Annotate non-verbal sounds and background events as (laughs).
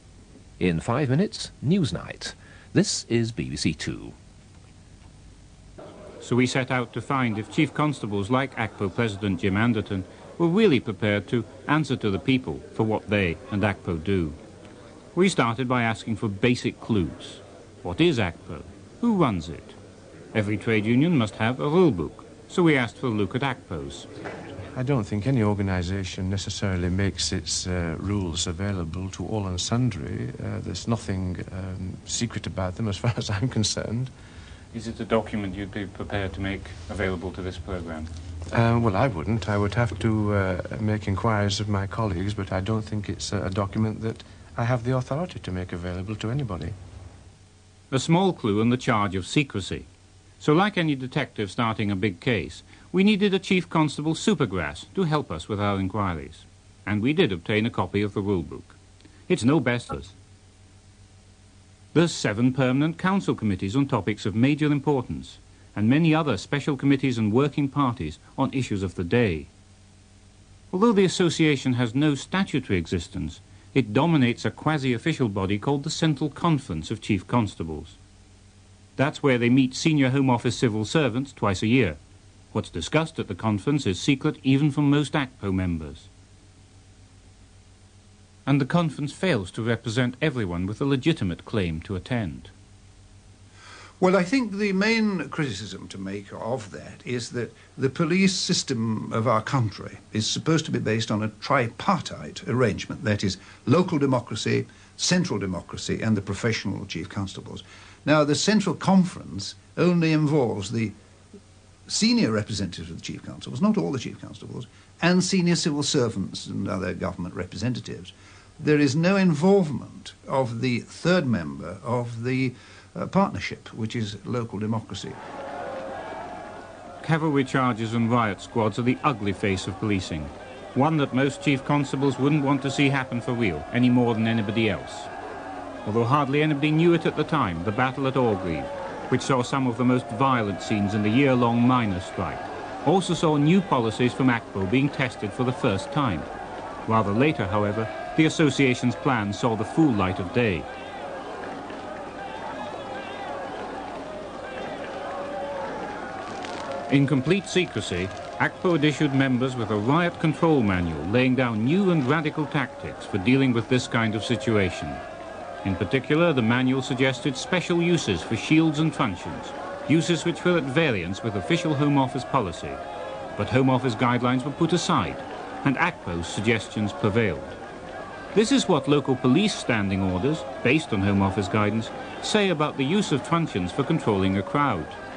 In five minutes, Newsnight. This is BBC Two. So we set out to find if chief constables like ACPO President Jim Anderton were really prepared to answer to the people for what they and ACPO do. We started by asking for basic clues. What is ACPO? Who runs it? Every trade union must have a rule book, so we asked for a look at ACPO's. I don't think any organisation necessarily makes its uh, rules available to all and sundry. Uh, there's nothing um, secret about them as far (laughs) as I'm concerned. Is it a document you'd be prepared to make available to this programme? Uh, well, I wouldn't. I would have to uh, make inquiries of my colleagues, but I don't think it's a document that I have the authority to make available to anybody. A small clue in the charge of secrecy. So like any detective starting a big case, we needed a Chief Constable Supergrass to help us with our inquiries. And we did obtain a copy of the rule book. It's no bestsellers. There's seven permanent council committees on topics of major importance, and many other special committees and working parties on issues of the day. Although the association has no statutory existence, it dominates a quasi-official body called the Central Conference of Chief Constables. That's where they meet senior Home Office civil servants twice a year. What's discussed at the conference is secret even from most ACPO members. And the conference fails to represent everyone with a legitimate claim to attend. Well, I think the main criticism to make of that is that the police system of our country is supposed to be based on a tripartite arrangement that is, local democracy, central democracy, and the professional chief constables. Now, the central conference only involves the senior representatives of the chief constables, not all the chief constables, and senior civil servants and other government representatives. There is no involvement of the third member of the uh, partnership, which is local democracy. Cavalry charges and riot squads are the ugly face of policing, one that most chief constables wouldn't want to see happen for real, any more than anybody else. Although hardly anybody knew it at the time, the battle at Orgreave, which saw some of the most violent scenes in the year-long miners' strike, also saw new policies from ACPO being tested for the first time. Rather later, however, the association's plan saw the full light of day. In complete secrecy, ACPO had issued members with a riot control manual laying down new and radical tactics for dealing with this kind of situation. In particular, the manual suggested special uses for shields and truncheons, uses which were at variance with official Home Office policy. But Home Office guidelines were put aside, and ACPO's suggestions prevailed. This is what local police standing orders, based on Home Office guidance, say about the use of truncheons for controlling a crowd.